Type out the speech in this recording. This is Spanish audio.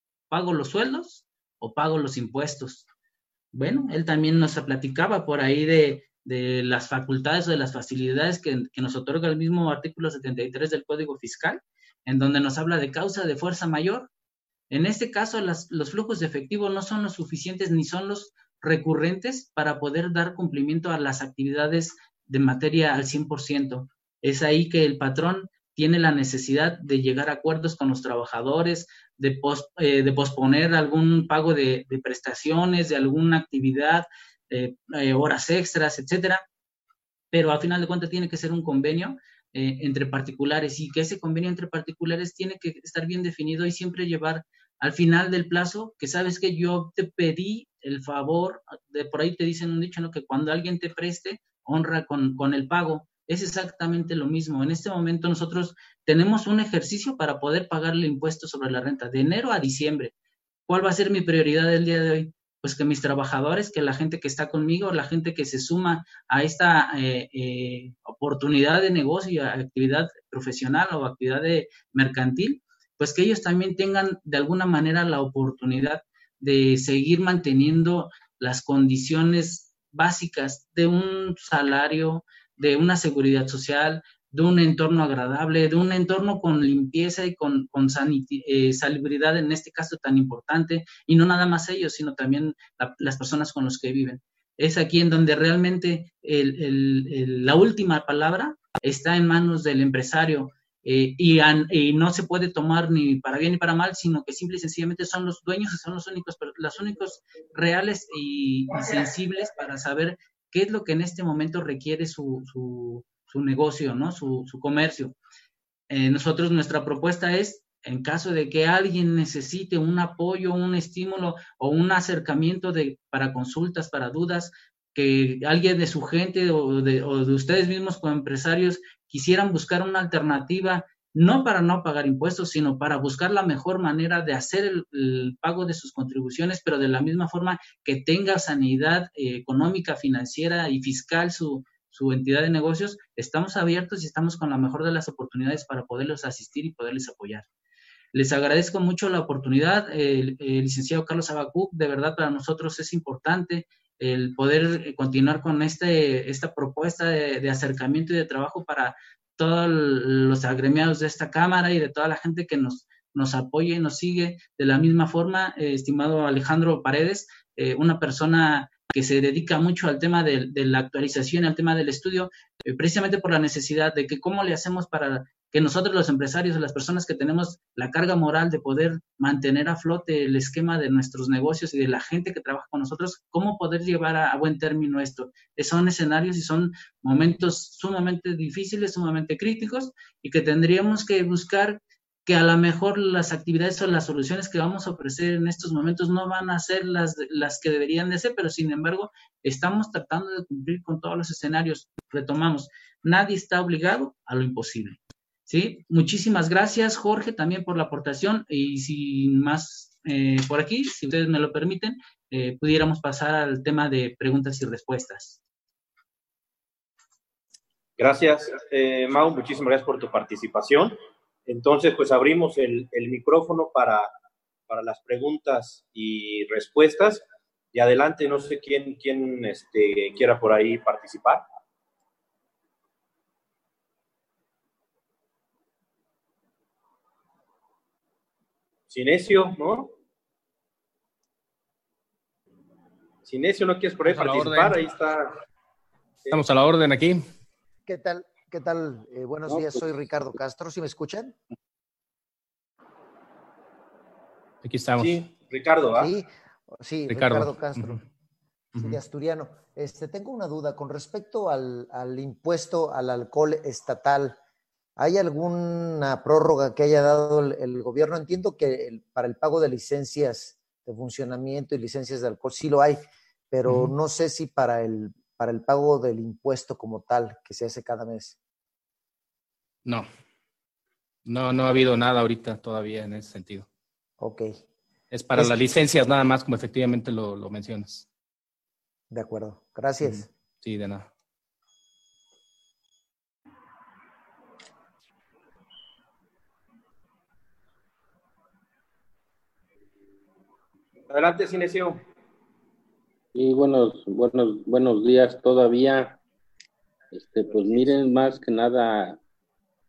¿Pago los sueldos o pago los impuestos? Bueno, él también nos platicaba por ahí de, de las facultades o de las facilidades que, que, nos otorga el mismo artículo 73 del Código Fiscal, en donde nos habla de causa de fuerza mayor. En este caso, los flujos de efectivo no son los suficientes ni son los recurrentes para poder dar cumplimiento a las actividades de materia al 100%. Es ahí que el patrón tiene la necesidad de llegar a acuerdos con los trabajadores, de, eh, posponer algún pago de, prestaciones, de alguna actividad, eh, horas extras, etcétera. Pero al final de cuentas tiene que ser un convenio eh, entre particulares y que ese convenio entre particulares tiene que estar bien definido y siempre llevar al final del plazo que sabes que yo te pedí el favor, de por ahí te dicen un dicho, ¿no? Que cuando alguien te preste, honra con, con el pago. Es exactamente lo mismo. En este momento nosotros tenemos un ejercicio para poder pagar el impuesto sobre la renta de enero a diciembre. ¿Cuál va a ser mi prioridad el día de hoy? Pues que mis trabajadores, que la gente que está conmigo, la gente que se suma a esta eh, eh, oportunidad de negocio, actividad profesional o actividad de mercantil, pues que ellos también tengan de alguna manera la oportunidad de seguir manteniendo las condiciones básicas de un salario, de una seguridad social, de un entorno agradable, de un entorno con limpieza y con, con eh, salubridad, en este caso tan importante, y no nada más ellos, sino también las personas con las que viven. Es aquí en donde realmente la última palabra está en manos del empresario eh, y, no se puede tomar ni para bien ni para mal, sino que simple y sencillamente son los dueños y son los únicos, los únicos reales y sensibles para saber qué es lo que en este momento requiere su, su, su negocio, ¿no? Su, su comercio. Eh, nosotros, nuestra propuesta es, en caso de que alguien necesite un apoyo, un estímulo o un acercamiento de, para consultas, para dudas, que alguien de su gente o de, ustedes mismos como empresarios quisieran buscar una alternativa no para no pagar impuestos, sino para buscar la mejor manera de hacer el, pago de sus contribuciones, pero de la misma forma que tenga sanidad eh, económica, financiera y fiscal su, su entidad de negocios, estamos abiertos y estamos con la mejor de las oportunidades para poderlos asistir y poderles apoyar. Les agradezco mucho la oportunidad, el, licenciado Carlos Abacuc, de verdad para nosotros es importante el poder continuar con este, esta propuesta de, de acercamiento y de trabajo para todos los agremiados de esta Cámara y de toda la gente que nos, nos apoya y nos sigue. De la misma forma, eh, estimado Alejandro Paredes, eh, una persona que se dedica mucho al tema de, la actualización, al tema del estudio, eh, precisamente por la necesidad de que cómo le hacemos para que nosotros los empresarios, las personas que tenemos la carga moral de poder mantener a flote el esquema de nuestros negocios y de la gente que trabaja con nosotros, cómo poder llevar a, buen término esto. Eh, son escenarios y son momentos sumamente difíciles, sumamente críticos y que tendríamos que buscar que a lo mejor las actividades o las soluciones que vamos a ofrecer en estos momentos no van a ser las, las que deberían de ser, pero sin embargo estamos tratando de cumplir con todos los escenarios. Retomamos, nadie está obligado a lo imposible. ¿sí? Muchísimas gracias, Jorge, también por la aportación y sin más eh, por aquí, si ustedes me lo permiten, eh, pudiéramos pasar al tema de preguntas y respuestas. Gracias, eh, Mau, muchísimas gracias por tu participación. Entonces, pues abrimos el, micrófono para, para, las preguntas y respuestas. Y adelante, no sé quién, quién este, quiera por ahí participar. Sinesio, ¿no? Sinesio, ¿no quieres por ahí participar? Ahí está. Estamos a la orden aquí. ¿Qué tal? ¿Qué tal? Eh, buenos días, pues soy Ricardo Castro. ¿Sí me escuchan? Aquí estamos. Sí, Ricardo, ¿ah? Sí, sí Ricardo, Castro, de Asturiano. Este, tengo una duda con respecto al, al impuesto al alcohol estatal. ¿Hay alguna prórroga que haya dado el, gobierno? Entiendo que para el pago de licencias de funcionamiento y licencias de alcohol sí lo hay, pero no sé si para el, para el pago del impuesto como tal que se hace cada mes. No, no, no ha habido nada ahorita todavía en ese sentido. Ok. Es para las licencias nada más, como efectivamente lo, lo mencionas. De acuerdo. Gracias. Sí, de nada. Adelante, Cinesio. Y buenos, buenos, buenos días todavía. Este, pues miren, más que nada